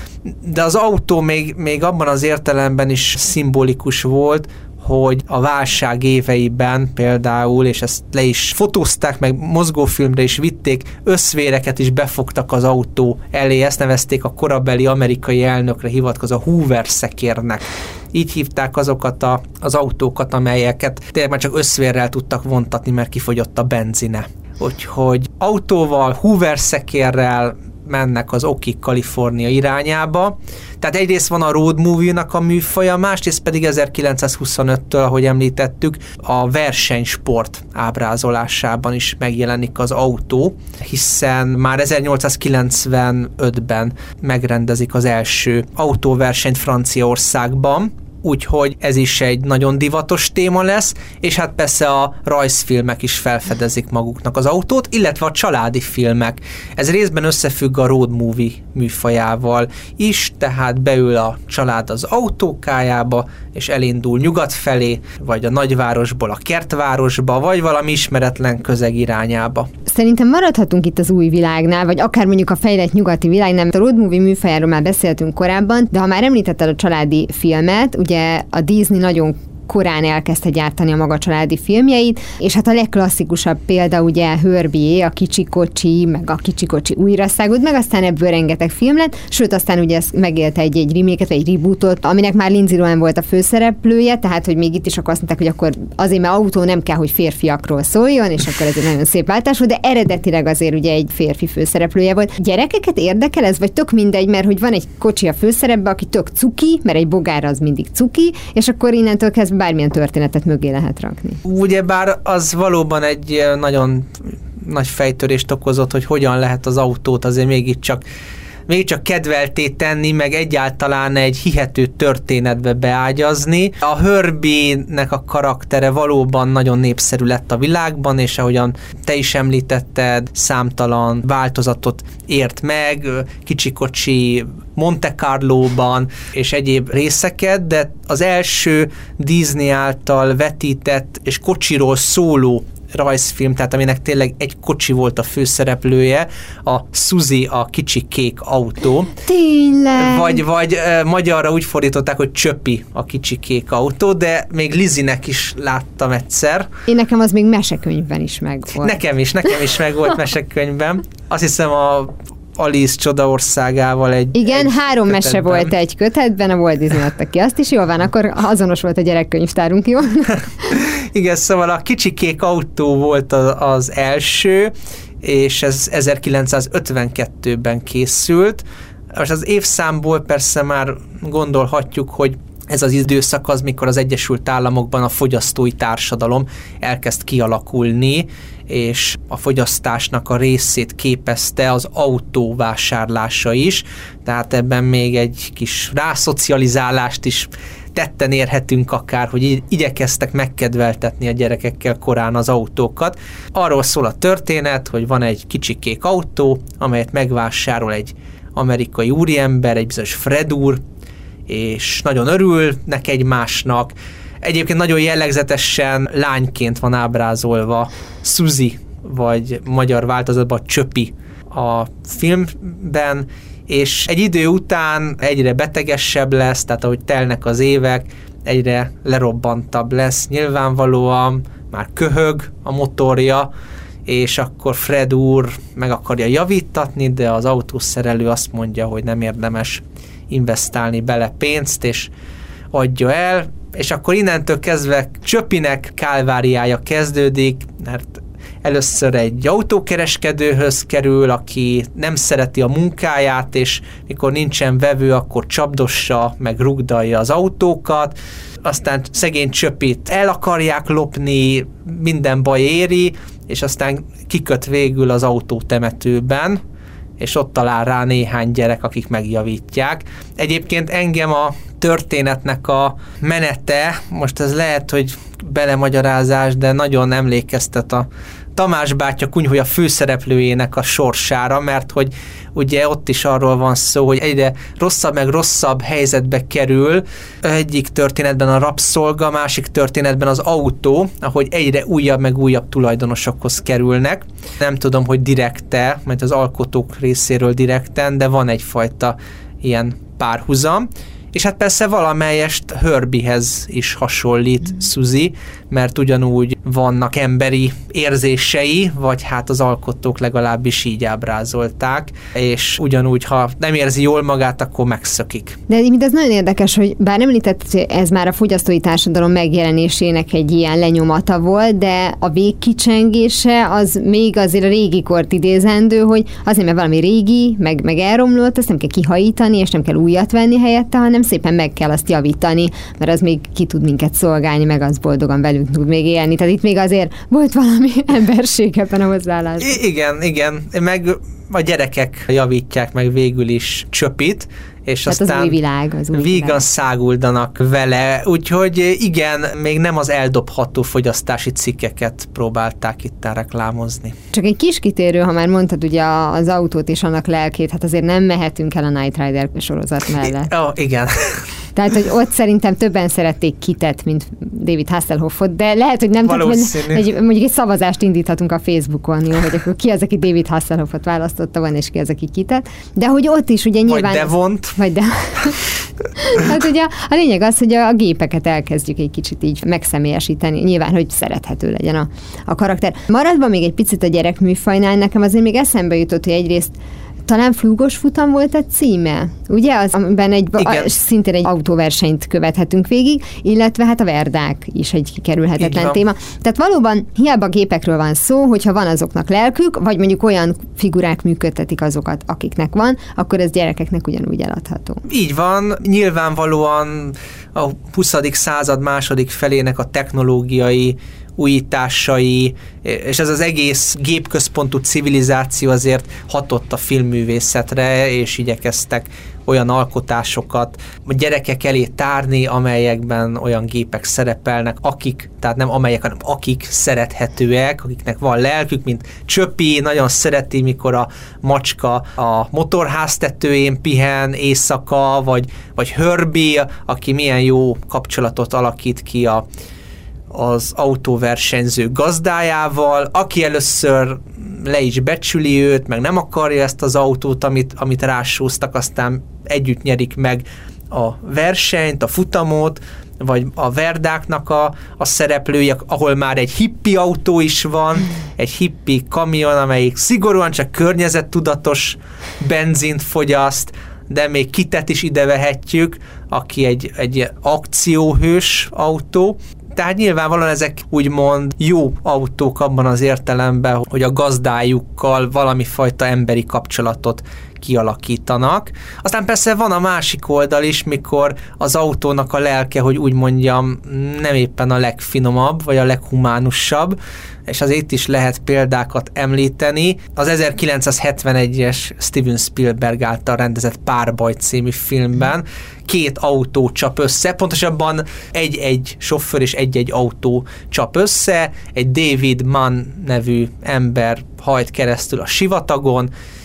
de az autó még, még abban az értelemben is szimbolikus volt, hogy a válság éveiben például, és ezt le is fotózták, meg mozgófilmre is vitték, összvéreket is befogtak az autó elé, ezt nevezték a korabeli amerikai elnökre hivatkozó Hoover szekérnek. Így hívták azokat a, az autókat, amelyeket tényleg már csak összvérrel tudtak vontatni, mert kifogyott a benzine. Úgyhogy autóval, Hoover szekérrel, mennek az Oki Kalifornia irányába. Tehát egyrészt van a road movie-nak a műfaja, másrészt pedig 1925-től, ahogy említettük, a versenysport ábrázolásában is megjelenik az autó, hiszen már 1895-ben megrendezik az első autóversenyt Franciaországban, úgyhogy ez is egy nagyon divatos téma lesz, és hát persze a rajzfilmek is felfedezik maguknak az autót, illetve a családi filmek. Ez részben összefügg a road movie műfajával is, tehát beül a család az autókájába, és elindul nyugat felé, vagy a nagyvárosból a kertvárosba, vagy valami ismeretlen közeg irányába. Szerintem maradhatunk itt az új világnál, vagy akár mondjuk a fejlett nyugati világnál. A road movie műfajáról már beszéltünk korábban, de ha már említetted a családi filmet, ugye a Disney nagyon korán elkezdte gyártani a maga családi filmjeit, és hát a legklasszikusabb példa ugye Herbie, a kicsi kocsi, meg a kicsi kocsi újraszágút, meg aztán ebből rengeteg film lett, sőt aztán ugye ezt megélte egy, egy reméket, vagy egy rebootot, aminek már Lindsay Lohan volt a főszereplője, tehát hogy még itt is akkor azt mondták, hogy akkor azért, mert autó nem kell, hogy férfiakról szóljon, és akkor ez egy nagyon szép váltás de eredetileg azért ugye egy férfi főszereplője volt. Gyerekeket érdekel ez, vagy tök mindegy, mert hogy van egy kocsi a főszerepbe, aki tök cuki, mert egy bogár az mindig cuki, és akkor innentől kezdve bármilyen történetet mögé lehet rakni. Ugyebár az valóban egy nagyon nagy fejtörést okozott, hogy hogyan lehet az autót azért mégiscsak még csak kedvelté tenni, meg egyáltalán egy hihető történetbe beágyazni. A Herbie-nek a karaktere valóban nagyon népszerű lett a világban, és ahogyan te is említetted, számtalan változatot ért meg, kicsikocsi Monte Carlo-ban és egyéb részeket, de az első Disney által vetített és kocsiról szóló rajzfilm, tehát aminek tényleg egy kocsi volt a főszereplője, a Suzy a kicsi kék autó. Tényleg? Vagy, vagy magyarra úgy fordították, hogy Csöpi a kicsi kék autó, de még Lizinek is láttam egyszer. Én nekem az még mesekönyvben is meg volt. Nekem is, nekem is meg volt mesekönyvben. Azt hiszem a Alice csodaországával egy Igen, egy három kötetben. mese volt egy kötetben, a Walt Disney adta ki azt is, jól van, akkor azonos volt a gyerekkönyvtárunk, jó? Igen, szóval a kicsi kék autó volt az, az első, és ez 1952-ben készült. Most az évszámból persze már gondolhatjuk, hogy ez az időszak az, mikor az Egyesült Államokban a fogyasztói társadalom elkezd kialakulni, és a fogyasztásnak a részét képezte az autó vásárlása is, tehát ebben még egy kis rászocializálást is tetten érhetünk akár, hogy igyekeztek megkedveltetni a gyerekekkel korán az autókat. Arról szól a történet, hogy van egy kicsi kék autó, amelyet megvásárol egy amerikai úriember, egy bizonyos Fred úr, és nagyon örülnek egymásnak. Egyébként nagyon jellegzetesen lányként van ábrázolva Suzy, vagy magyar változatban Csöpi a filmben, és egy idő után egyre betegesebb lesz, tehát ahogy telnek az évek, egyre lerobbantabb lesz. Nyilvánvalóan már köhög a motorja, és akkor Fred úr meg akarja javítatni, de az autószerelő azt mondja, hogy nem érdemes investálni bele pénzt, és adja el, és akkor innentől kezdve Csöpinek kálváriája kezdődik, mert először egy autókereskedőhöz kerül, aki nem szereti a munkáját, és mikor nincsen vevő, akkor csapdossa, meg rugdalja az autókat, aztán szegény csöpit el akarják lopni, minden baj éri, és aztán kiköt végül az autótemetőben, és ott talál rá néhány gyerek, akik megjavítják. Egyébként engem a történetnek a menete, most ez lehet, hogy belemagyarázás, de nagyon emlékeztet a Tamás bátya kunyhója főszereplőjének a sorsára, mert hogy ugye ott is arról van szó, hogy egyre rosszabb meg rosszabb helyzetbe kerül. Egyik történetben a rabszolga, másik történetben az autó, ahogy egyre újabb meg újabb tulajdonosokhoz kerülnek. Nem tudom, hogy direkte, mert az alkotók részéről direkten, de van egyfajta ilyen párhuzam. És hát persze valamelyest Herbiehez is hasonlít Suzy, mert ugyanúgy vannak emberi érzései, vagy hát az alkotók legalábbis így ábrázolták, és ugyanúgy, ha nem érzi jól magát, akkor megszökik. De mindez nagyon érdekes, hogy bár említett, hogy ez már a fogyasztói társadalom megjelenésének egy ilyen lenyomata volt, de a végkicsengése az még azért a régi kort idézendő, hogy azért, mert valami régi, meg, meg elromlott, azt nem kell kihajítani, és nem kell újat venni helyette, hanem szépen meg kell azt javítani, mert az még ki tud minket szolgálni, meg az boldogan velünk tud még élni. Tehát itt még azért volt valami emberség ebben a hozzáállásban. I- igen, igen, meg a gyerekek javítják meg végül is csöpit, és Tehát aztán az új világ, az új vígan világ. száguldanak vele, úgyhogy igen, még nem az eldobható fogyasztási cikkeket próbálták itt reklámozni. Csak egy kis kitérő, ha már mondtad ugye az autót és annak lelkét, hát azért nem mehetünk el a Night Rider sorozat mellett. Ó, oh, igen. Tehát, hogy ott szerintem többen szerették Kitet, mint David Hasselhoffot, de lehet, hogy nem tudom, hogy mondjuk egy szavazást indíthatunk a Facebookon, jó, hogy akkor ki az, aki David Hasselhoffot választotta van, és ki az, aki Kitet. De hogy ott is ugye nyilván... Vagy Devont. Vagy de... hát ugye a lényeg az, hogy a gépeket elkezdjük egy kicsit így megszemélyesíteni. Nyilván, hogy szerethető legyen a, a karakter. Maradva még egy picit a gyerekműfajnál, nekem azért még eszembe jutott, hogy egyrészt talán flúgos futam volt a címe, ugye? Az, amiben egy, a, szintén egy autóversenyt követhetünk végig, illetve hát a verdák is egy kikerülhetetlen téma. Tehát valóban hiába gépekről van szó, hogyha van azoknak lelkük, vagy mondjuk olyan figurák működtetik azokat, akiknek van, akkor ez gyerekeknek ugyanúgy eladható. Így van, nyilvánvalóan a 20. század második felének a technológiai újításai, és ez az egész gépközpontú civilizáció azért hatott a filmművészetre, és igyekeztek olyan alkotásokat a gyerekek elé tárni, amelyekben olyan gépek szerepelnek, akik, tehát nem amelyek, hanem akik szerethetőek, akiknek van lelkük, mint Csöpi, nagyon szereti, mikor a macska a motorház tetőjén pihen éjszaka, vagy, vagy Herbie, aki milyen jó kapcsolatot alakít ki a az autóversenyző gazdájával, aki először le is becsüli őt, meg nem akarja ezt az autót, amit, amit rásúztak, aztán együtt nyerik meg a versenyt, a futamot, vagy a Verdáknak a, a szereplője, ahol már egy hippi autó is van, egy hippi kamion, amelyik szigorúan csak környezettudatos benzint fogyaszt, de még kitet is ide vehetjük, aki egy, egy akcióhős autó, tehát nyilvánvalóan ezek úgymond jó autók abban az értelemben, hogy a gazdájukkal valami fajta emberi kapcsolatot kialakítanak. Aztán persze van a másik oldal is, mikor az autónak a lelke, hogy úgy mondjam, nem éppen a legfinomabb, vagy a leghumánusabb, és azért itt is lehet példákat említeni. Az 1971-es Steven Spielberg által rendezett Párbaj című filmben két autó csap össze, pontosabban egy-egy sofőr és egy-egy autó csap össze, egy David Mann nevű ember hajt keresztül a sivatagon,